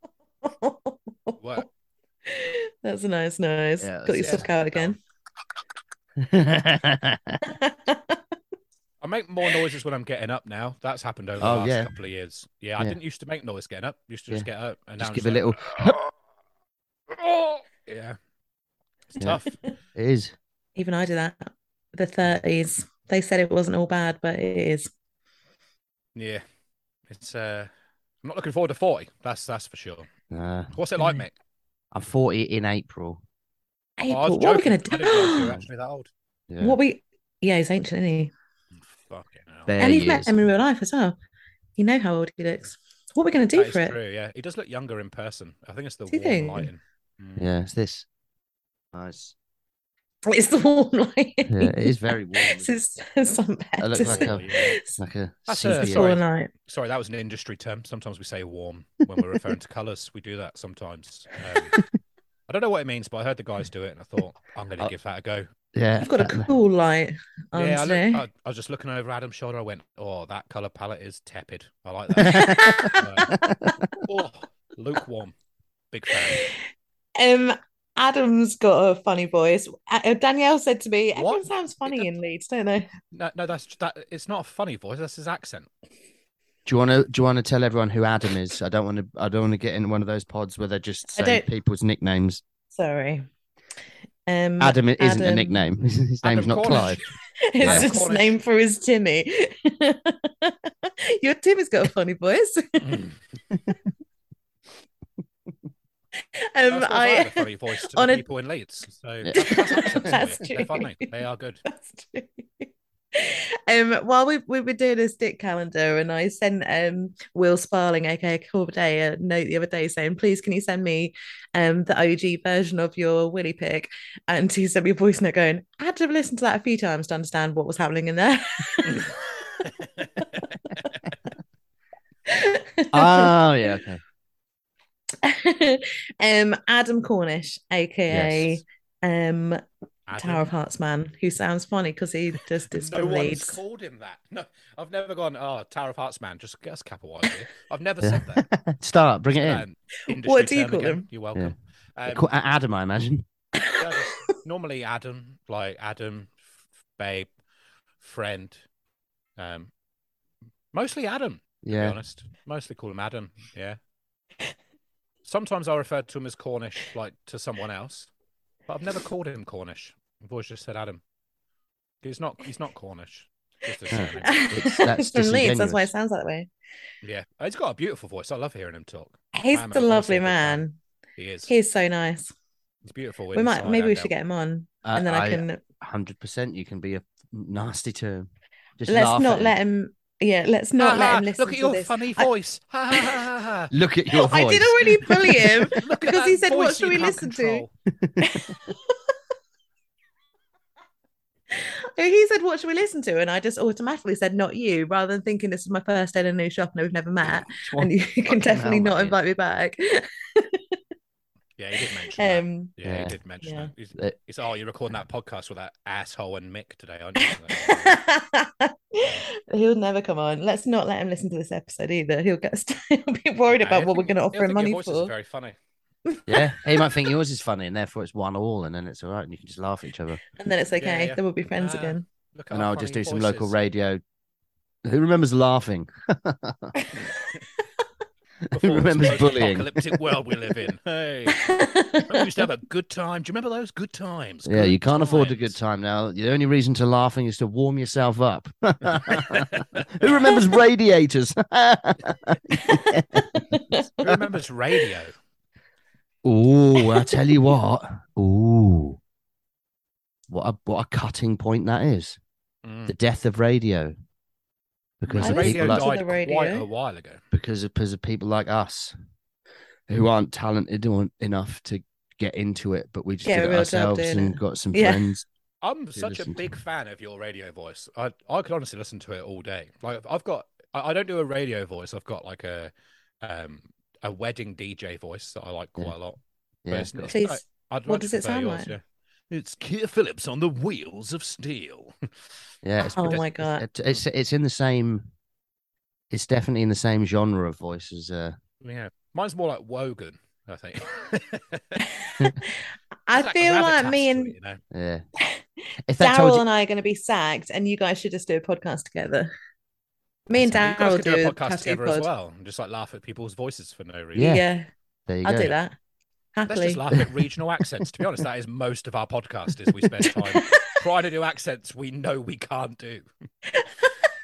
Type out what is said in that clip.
What? That's a nice noise. Yeah, got your that's- stuck out again. oh I make more noises when I'm getting up now. That's happened over the Oh, last yeah. couple of years. Yeah, I Yeah. didn't used to make noise getting up. Used to just get up and Just now I'm give a like, little. "Oh." Yeah. It's Yeah. tough. It is. Even I do that. The 30s. They said it wasn't all bad, but it is. Yeah. It's uh I'm not looking forward to 40. That's that's for sure. Uh, What's it like, Right. Mick? I'm 40 in April. Oh, I April. was what are we joking. going I to didn't realise you were do? actually that old. Yeah. what we. Yeah, he's ancient, isn't he? Fucking hell. There and he you've met is. him in real life as well. You know how old he looks. What are we going to do That is for it? true, yeah. He does look younger in person. I think it's the Do you warm think? lighting. Mm. Yeah, it's this. Nice. It's the warm light. Yeah, it is very warm. It's his sunbed. I look It's like a- it's Like a That's a- the sepia. sorry. full night. Sorry, that was an industry term. Sometimes we say warm when we're referring to colours. We do that sometimes. Um, I don't know what it means, but I heard the guys do it and I thought, I'm going to Oh. give that a go. Yeah. I've got a cool light on yeah, I, look- today. I, I was just looking over Adam's shoulder. I went, oh, that colour palette is tepid. I like that. oh, lukewarm. Big fan. um, Adam's got a funny voice. Uh, Danielle said to me, "Everyone What? sounds funny in Leeds, don't they?" No, no, that's that. It's not a funny voice. That's his accent. Do you want to? Do you want to tell everyone who Adam is? I don't want to. I don't want to get in one of those pods where they just I say don't- people's nicknames. Sorry. Um, Adam isn't a Adam- nickname. His name's Adam not Cornish. Clive. it's Yeah. his Cornish. name for his Timmy. Um, Your Timmy's got a funny voice. Mm. That's Um, what I I have a funny voice to on the a- people in Leeds. So Yeah. that's, that's accents for That's you. They're funny. true. They are good. That's true. Um, while we we were doing a stick calendar, and I sent um Will Sparling, aka Corday, a note the other day saying, "Please, can you send me um the OG version of your Willy pick?" And he sent me a voice note going, "I had to have listened to that a few times to understand what was happening in there." oh yeah, okay. um, Adam Cornish, aka Yes. um Tower of Adam. Hearts man, who sounds funny because he just is No from one's Leeds. called him that. No, I've never gone. Oh, Tower of Hearts man, just get us Capawise. here." I've never said that. Start, bring it in. Um, industry What do you term call again. him? You're welcome. Um, Qu- uh, Adam, I imagine. yeah, just normally Adam, like Adam, f- babe, friend. Um, mostly Adam. To be Yeah. honest, mostly call him Adam. Yeah. Sometimes I refer to him as Cornish, like to someone else, but I've never called him Cornish. I've always just said Adam. He's not. He's not Cornish. Just a Yeah. surname. It's- that's from Leeds, that's why disingenuous. it sounds that way. Yeah, Oh, he's got a beautiful voice. I love hearing him talk. He's I'm the a- honestly lovely a big fan. man. He is. He's so nice. He's beautiful. we might inside maybe we and should out. get him on, Uh, and then I, can hundred percent. You can be a nasty to him. Just let's laugh not at let him. Yeah, let's not Ha, let ha, him listen Look at to your this. funny I- voice. Ha, ha, ha, ha, ha. Look at your voice. I did already bully him Look at because he that said, "What voice should you we can't listen to?" control." He said, "What should we listen to?" And I just automatically said, "Not you," rather than thinking this is my first day in a new shop and we've never met, and you can fucking definitely hell, not mate. invite me back. Yeah, he did mention that. Um, Yeah, Yeah. he did mention Yeah. that. He's, Uh, he's, oh, you're recording that podcast with that asshole and Mick today, aren't you? Um, he'll never come on. Let's not let him listen to this episode either. He'll get he'll be worried about what we're going to offer him money your voice for. Is very funny. Yeah, he might think yours is funny, and therefore it's one all, and then it's all right, and you can just laugh at each other. And then it's Yeah, okay. yeah. Then we'll be friends Ah. again. Look at And our I'll just do some funny local voices. radio. Who remembers laughing? Who Before this remembers bullying? Apocalyptic world we live in. Hey, we used to have a good time. Do you remember those good times? Yeah, Good you can't afford a times. good time now. The only reason to laughing is to warm yourself up. Who remembers radiators? Who remembers radio? Ooh, I tell you what. Ooh, what a what a cutting point that is. Mm. The death of radio, because I the listened radio people to like, died the radio. quite a while ago. because of, because of people like us who Mm. aren't talented en- enough to get into it, but we just Get a did it real job ourselves doing and it. got some Yeah. friends. I'm do such a listen to big it. fan of your radio voice. I I could honestly listen to it all day. Like I've got I, I don't do a radio voice. I've got like a um a wedding DJ voice that I like Yeah. quite a lot. But Yeah, it's- it's- Please, I, I'd what much does it prefer sound yours, like? yeah. It's Keir Phillips on the wheels of steel. yeah. It's, oh it's- my god, it- it's it's in the same. It's definitely in the same genre of voice as uh, yeah, mine's more like Wogan. I think. I There's that feel like gravitas me to and it, you know? yeah. If that told Daryl you, and I are going to be sacked, and you guys should just do a podcast together. Me and So you guys Daryl could do a tattoo podcast together as pod. well, and just like laugh at people's voices for no reason. Yeah, Yeah, there you I'll go. do that Let's just happily. laugh at regional accents. To be honest, that is most of our podcast is we spend time trying to do accents we know we can't do.